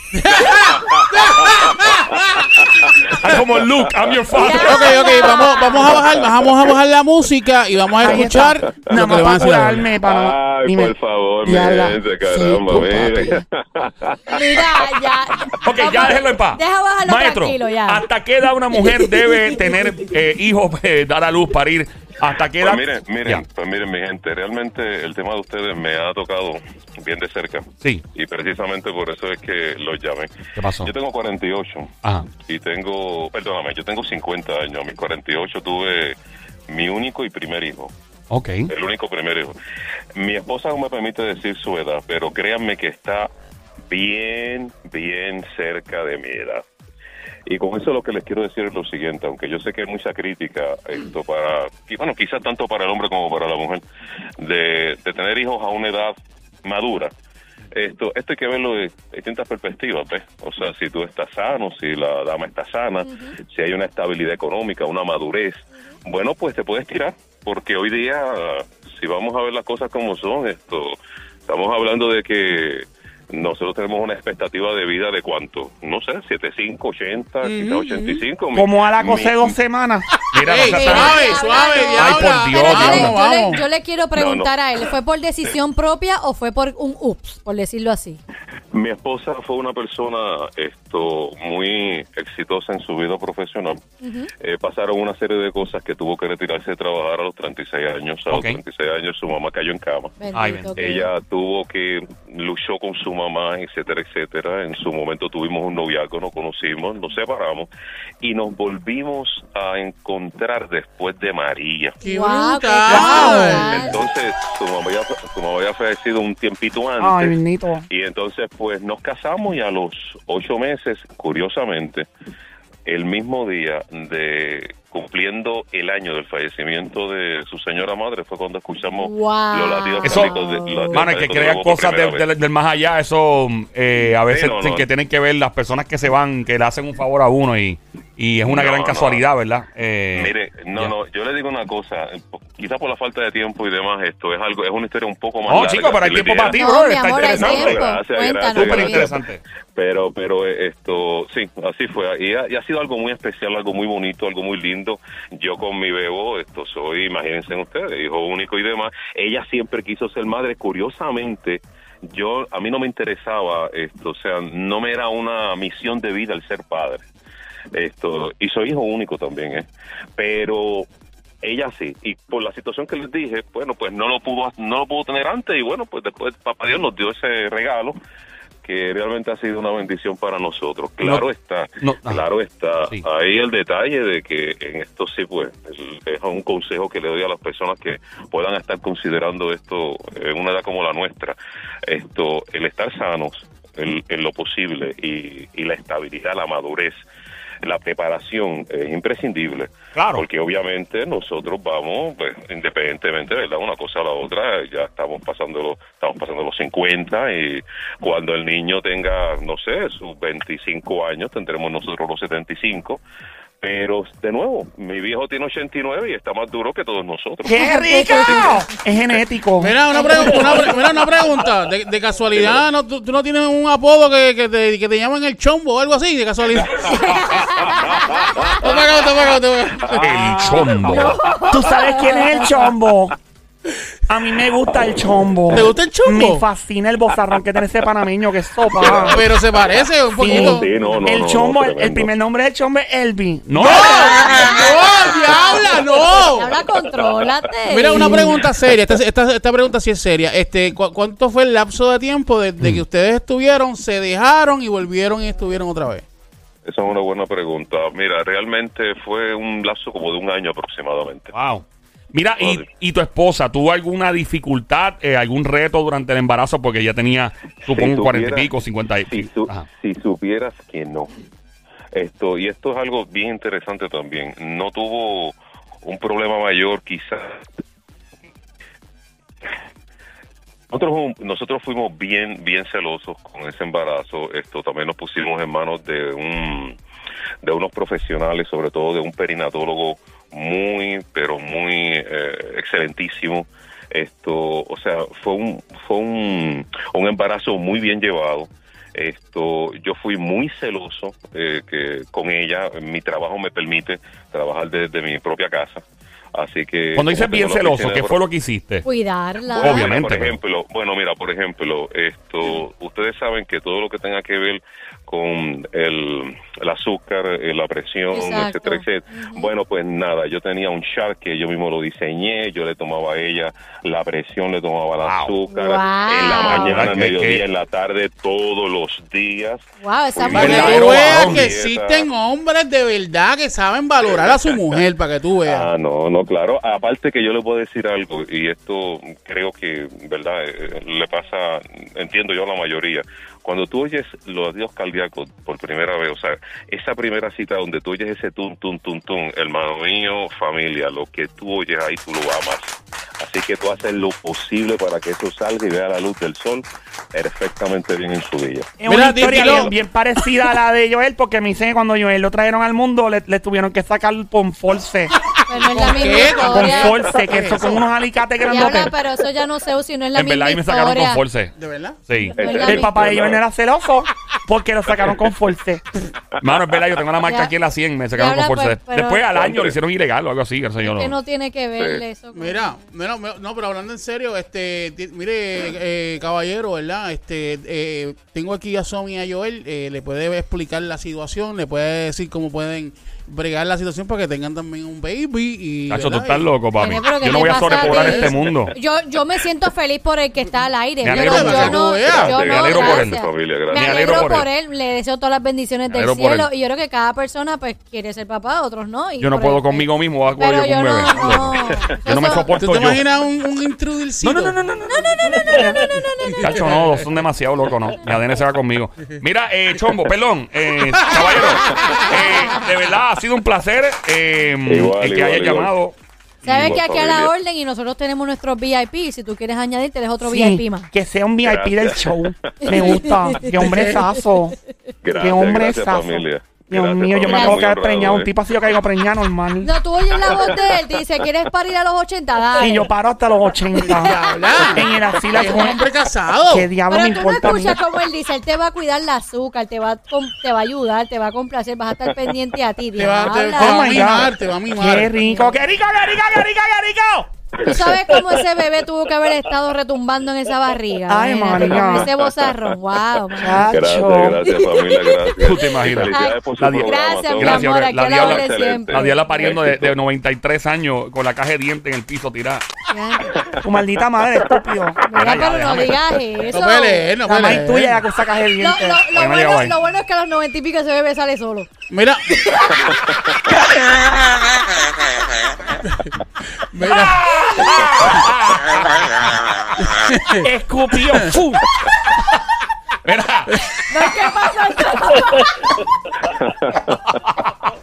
Ah, como Luke, I'm your father. Ok, ok, vamos, vamos a bajar, vamos a bajar la música y vamos a Ahí está. escuchar Nada lo que más para le van a decir. a Diabla. curarme, para. Ay, por favor, mi diabla, gente, soy caramba, tu mira. Mira, ya. Ok, ya Vamos, déjenlo en paz. Deja bajarlo Maestro, ah, tranquilo ya. ¿hasta qué edad una mujer debe tener eh, hijos, eh, dar a luz, parir? ¿Hasta qué edad? Pues miren, miren, Ya, pues miren, mi gente, realmente el tema de ustedes me ha tocado bien de cerca. Sí. Y precisamente por eso es que los llamé. ¿Qué pasó? Yo tengo 48 Ajá. y tengo, perdóname, yo tengo 50 años. A mis 48 tuve mi único y primer hijo. Ok. El único primer hijo. Mi esposa no me permite decir su edad, pero créanme que está bien, bien cerca de mi edad. Y con eso lo que les quiero decir es lo siguiente, aunque yo sé que hay mucha crítica, esto para, y bueno, quizás tanto para el hombre como para la mujer, de, de tener hijos a una edad madura. Esto, esto hay que verlo de distintas perspectivas, ¿ves? O sea, si tú estás sano, si la dama está sana, si hay una estabilidad económica, una madurez, bueno, pues te puedes tirar, porque hoy día, si vamos a ver las cosas como son, esto, estamos hablando de que nosotros tenemos una expectativa de vida de cuánto, no sé, 75, 80, quizás 85. Mi- Como a la mi- cose dos semanas. Mira, Ey, no seas tan- suave, suave, Ay, Diabla. por Dios, Pero yo le- Diabla. Vamos, yo, le, vamos. yo le quiero preguntar a él, ¿fue por decisión propia o fue por un ups, por decirlo así? Mi esposa fue una persona esto muy exitosa en su vida profesional. Eh, pasaron una serie de cosas que tuvo que retirarse de trabajar a los 36 años. A Ok. los 36 años su mamá cayó en cama. Ay, bendito. Bendito, que- Ella tuvo que luchó con su mamá, etcétera, etcétera. En su momento tuvimos un noviazgo, nos conocimos, nos separamos y nos volvimos a encontrar después de María. ¡Qué Guau, brutal! qué Entonces, su mamá ya, su mamá ya fallecido un tiempito antes. Ay, bendito. Y entonces, pues nos casamos y a los ocho meses, curiosamente, el mismo día de cumpliendo el año del fallecimiento de su señora madre, fue cuando escuchamos Wow. los latidos Eso- cardíacos de- los latidos Mano, es que cardíacos de crean Bobo por cosas de- primera de- vez. del más allá, eso eh, a veces no, no. que tienen que ver las personas que se van, que le hacen un favor a uno y, y es una No, gran no. casualidad, ¿verdad? Eh, Mire, no, ya. no, yo le digo una cosa, eh, po- quizá por la falta de tiempo y demás, esto es algo, es una historia un poco más No, larga. chicos, pero hay que le tiempo diera. para ti, No, brother. mi Está amor, hay interesante. tiempo. Cuéntanos. Súper interesante. Pero, pero eh, esto, sí, así fue. Y ha, y ha sido algo muy especial, algo muy bonito, algo muy lindo. Yo con mi bebo, esto soy, imagínense ustedes, hijo único y demás. Ella siempre quiso ser madre, curiosamente. Yo, a mí no me interesaba esto, o sea, no me era una misión de vida el ser padre. Esto, y soy hijo único también, ¿eh? Pero ella sí, y por la situación que les dije, bueno, pues no lo pudo no lo pudo tener antes y bueno, pues después papá Dios nos dio ese regalo que realmente ha sido una bendición para nosotros. Claro No, está, no, ajá. claro está. Sí. Ahí el detalle de que en esto sí, pues, es- es un consejo que le doy a las personas que puedan estar considerando esto en una edad como la nuestra. Esto, el estar sanos en, en lo posible y, y la estabilidad, la madurez, la preparación es imprescindible. Claro. Porque obviamente nosotros vamos, pues, independientemente, ¿verdad? Una cosa a la otra, ya estamos pasando los, estamos pasando los 50 y cuando el niño tenga, no sé, sus 25 años, tendremos nosotros los 75. Pero, de nuevo, mi viejo tiene 89 y está más duro que todos nosotros. ¡Qué rico! es genético. Mira, una, pregu- una pre- mira, una pregunta. De, de casualidad, ¿no, tú, tú no tienes un apodo que, que te, que te llaman el chombo o algo así? De casualidad. Te pego, te pego, te pego. Ah. El chombo. ¿Tú sabes quién es el chombo? A mí me gusta el chombo. ¿Te gusta el chombo? Me fascina el bozarrón que tiene ese panameño que es sopa. Pero se parece un poquito. Sí, no, no, el no, chombo, no, el- el, tremendo. primer nombre del chombo es Elvin. No. ¡Oh, ¡No, ¡Oh, diabla, no! Ahora contrólate. Mira, una pregunta seria. Esta, esta, esta pregunta sí es seria. Este, ¿cu- ¿Cuánto fue el lapso de tiempo Mm. desde que ustedes estuvieron, se dejaron y volvieron y estuvieron otra vez? Esa es una buena pregunta. Mira, realmente fue un lapso como de un año aproximadamente. Wow. Mira, y, Vale. y tu esposa tuvo alguna dificultad, eh, algún reto durante el embarazo? Porque ella tenía, supongo, cuarenta y supieras- pico, cincuenta y si, su- Ajá. si supieras que no. Esto, y esto es algo bien interesante también. No tuvo un problema mayor, quizás. Nosotros, nosotros fuimos bien, bien celosos con ese embarazo. Esto también nos pusimos en manos de un, de unos profesionales, sobre todo de un perinatólogo muy, pero muy eh, excelentísimo. Esto, o sea, fue un, fue un, un embarazo muy bien llevado. Esto, yo fui muy celoso eh, que con ella. Mi trabajo me permite trabajar desde mi propia casa. Así que Cuando dices como bien tengo la celoso, oficina ¿qué de- fue lo que hiciste? Pues Cuidarla. Obvio. Mira, Obviamente, por pero- ejemplo, bueno, mira, por ejemplo, esto, ustedes saben que todo lo que tenga que ver con el, el azúcar, eh, la presión, Exacto. etcétera, etcétera. Bueno, pues nada, yo tenía un chart que yo mismo lo diseñé, yo le tomaba a ella la presión, le tomaba el Wow. azúcar Wow. en la mañana, al Que- mediodía, que- en la tarde, todos los días. Wow, esa Fui Para mujer. que tú Verdadero veas varón. que existen hombres de verdad que saben valorar a su mujer, para que tú veas. Ah, no, no, claro. Aparte que yo le puedo decir algo, y esto creo que, ¿verdad? Eh, Le pasa, entiendo yo, a la mayoría. Cuando tú oyes los adiós cardíacos por primera vez, o sea, esa primera cita donde tú oyes ese tum, tum, tum, tum, hermano mío, familia, lo que tú oyes ahí, tú lo amas. Así que tú haces lo posible para que eso salga y vea la luz del sol perfectamente bien en su día. Es una Mira, historia dímelo. bien, bien parecida a la de Joel, porque me dicen que cuando Joel lo trajeron al mundo, le, le tuvieron que sacar con force. Pero no es la ¿Con misma qué? ¿Con Con historia. force, que eso con unos alicates Diabla, grandotes. pero eso ya no se usa y no es la en misma verdad, ahí me historia. sacaron con force. ¿De verdad? Sí. No es la El misma. papá de Joel no era celoso porque lo sacaron con force. Mano, es verdad, yo tengo una marca Ya. aquí en la 100, me sacaron Ya con habla, force. pero- pero- Después al año lo Hombre. hicieron ilegal o algo así, no sé yo Que no. no tiene que ver eso. con- Mira, mira, mira, no, pero hablando en serio, este, ti- mire, eh, caballero, ¿verdad? Este, eh, tengo aquí a Somi y a Joel, eh, le puede explicar la situación, le puede decir cómo pueden bregar la situación para que tengan también un baby y... Nacho, tú ¿verdad? Eh, estás loco, papi. Nene, pero ¿qué Yo no te voy a pasa a sobrepoblar ti? este mundo. Yo, yo me siento feliz por el que está al aire. Me Yo alegro no- por yo él. no- yo Gracias, no, me alegro por él, gracias. familia, gracias. Me Me alegro por, alegro por él. Le deseo todas las bendiciones Me del alegro por cielo. él. Y yo creo que cada persona pues quiere ser papá, otros no. y Yo no por puedo el- conmigo mismo, voy a Pero coger yo yo con un no, bebé. no. Yo no me Eso- soporto ¿Tú te yo. imaginas un, un intrudercito? No, no, no, no, no, no, no, Cacho, no, dos son demasiado locos, no. Mi ADN se va conmigo. Mira, eh, Chombo, perdón, eh, caballero, eh, de verdad ha sido un placer eh, Igual, eh, que igual, haya igual. llamado. Sabes que Igual, aquí a familia. la orden y nosotros tenemos nuestros VIP. Si tú quieres añadir, tenés otro Sí, VIP más. que sea un VIP del Gracias. show. Me gusta. Qué hombrezazo. Qué Gracias, gracias, hombrezazo. familia. Dios Gracias, mío, yo me familia, acabo muy de caer honrado, preñado. eh. Un tipo así yo caigo preñado normal. No, tú oyes la voz de él. Te dice, ¿quieres parir a los 80? Dale. Y yo paro hasta los 80. Habla. en el asilo Es un con hombre casado. ¿Qué diablo me Pero tú no importa a mí? escuchas como él dice, él te va a cuidar el azúcar, te va a, com- te va a ayudar, te va a complacer, vas a estar pendiente a ti. Te va- te- diabla. te va a my mimar, God. te va a mimar. Qué rico, qué rico, qué rico, qué rico, qué rico. ¿Tú sabes cómo ese bebé tuvo que haber estado retumbando en esa barriga? Ay, Imagínate, María. Con ese bozarro. Wow. man. Gracias, Chacho. gracias familia, gracias. Tú te imaginas. Felicidades por su Ay, programa, gracias, Tom. mi Gracias, amor, aquí la a la hora de Excelente. siempre. La diabla pariendo de, de Éxito. 93 años con la caja de dientes en el piso tirada. Ya. Tu maldita madre, estúpido. Mira, Mira, ya, pero no déjame. digas eso. No puede leer, no La puede maíz leer. tuya ya que sacas el Lo, diente. lo- lo Oye, María, bueno, guay. lo bueno es que a los noventa y pico ese bebé sale solo. Mira. Mira. Escupió. ¡fu! Mira, No es que pasa